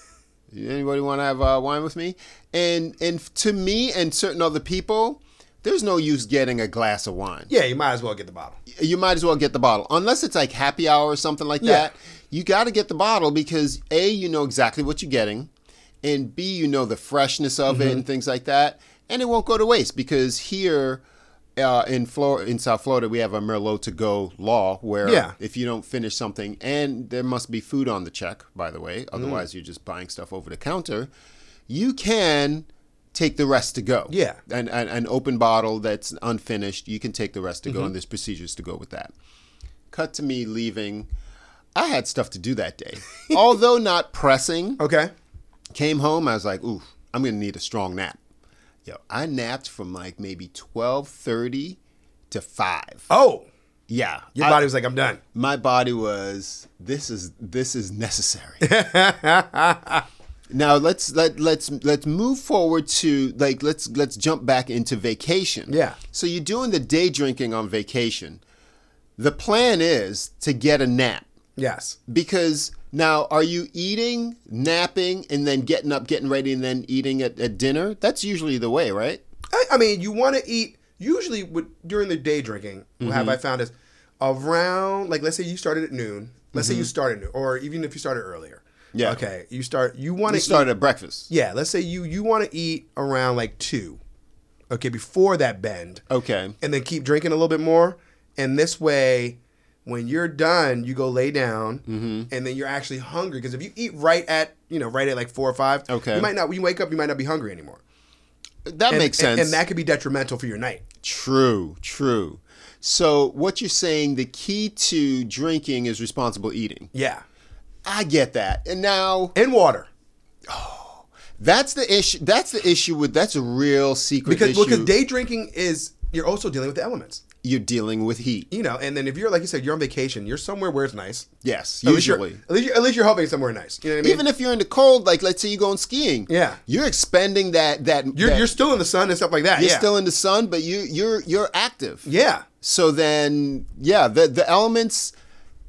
Anybody want to have uh, wine with me? And and to me and certain other people, there's no use getting a glass of wine Yeah, you might as well get the bottle. you might as well get the bottle unless it's like happy hour or something like that you got to get the bottle because a you know exactly what you're getting and b you know the freshness of it and things like that and it won't go to waste because here uh, in Florida, in South Florida, we have a Merlot to go law where Yeah. if you don't finish something, and there must be food on the check, by the way, otherwise you're just buying stuff over the counter. You can take the rest to go Yeah. an, an, an open bottle that's unfinished. You can take the rest Mm-hmm. to go, and there's procedures to go with that. Cut to me leaving. I had stuff to do that day. Although not pressing, Okay. came home. I was like, ooh, I'm going to need a strong nap. Yo, I napped from like maybe 12.30 to 5. Oh, Yeah. your I- body was like, I'm done. my body was this is this is necessary now let's let let's let's move forward to like let's let's jump back into vacation Yeah. so you're doing the day drinking on vacation the plan is to get a nap Yes. because now are you eating napping and then getting up getting ready and then eating at, at dinner that's usually the way right I, I mean, you want to eat usually with, during the day drinking. what Have I found is around like let's say you started at noon. Let's say you started at noon, or even if you started earlier. Yeah. Okay. You start. You want you to start at breakfast Yeah. Let's say you you want to eat around like two. Okay. Before that bend. okay And then keep drinking a little bit more, and this way. When you're done, you go lay down, Mm-hmm. and then you're actually hungry. Because if you eat right at, you know, right at like four or five, Okay. you might not. When you wake up, you might not be hungry anymore. that And- makes and- sense and that could be detrimental for your night. True, true. So what you're saying, the key to drinking is responsible eating. Yeah. I get that. And now And water. that's the issue. That's the issue with that's a real secret Because issue. because day drinking is you're also dealing with the elements. you're dealing with heat. You know, and then if you're like you said, you're on vacation, you're somewhere where it's nice. Yes, At least you're- usually. At least you're, at least you're hoping somewhere nice. You know what Oh, I mean? Even if you're in the cold, like let's say you're going skiing, Yeah. you're expending that that you're, that- you're still in the sun and stuff like that. you're yeah. still in the sun, but you you're you're active. Yeah. So then, yeah, the the elements.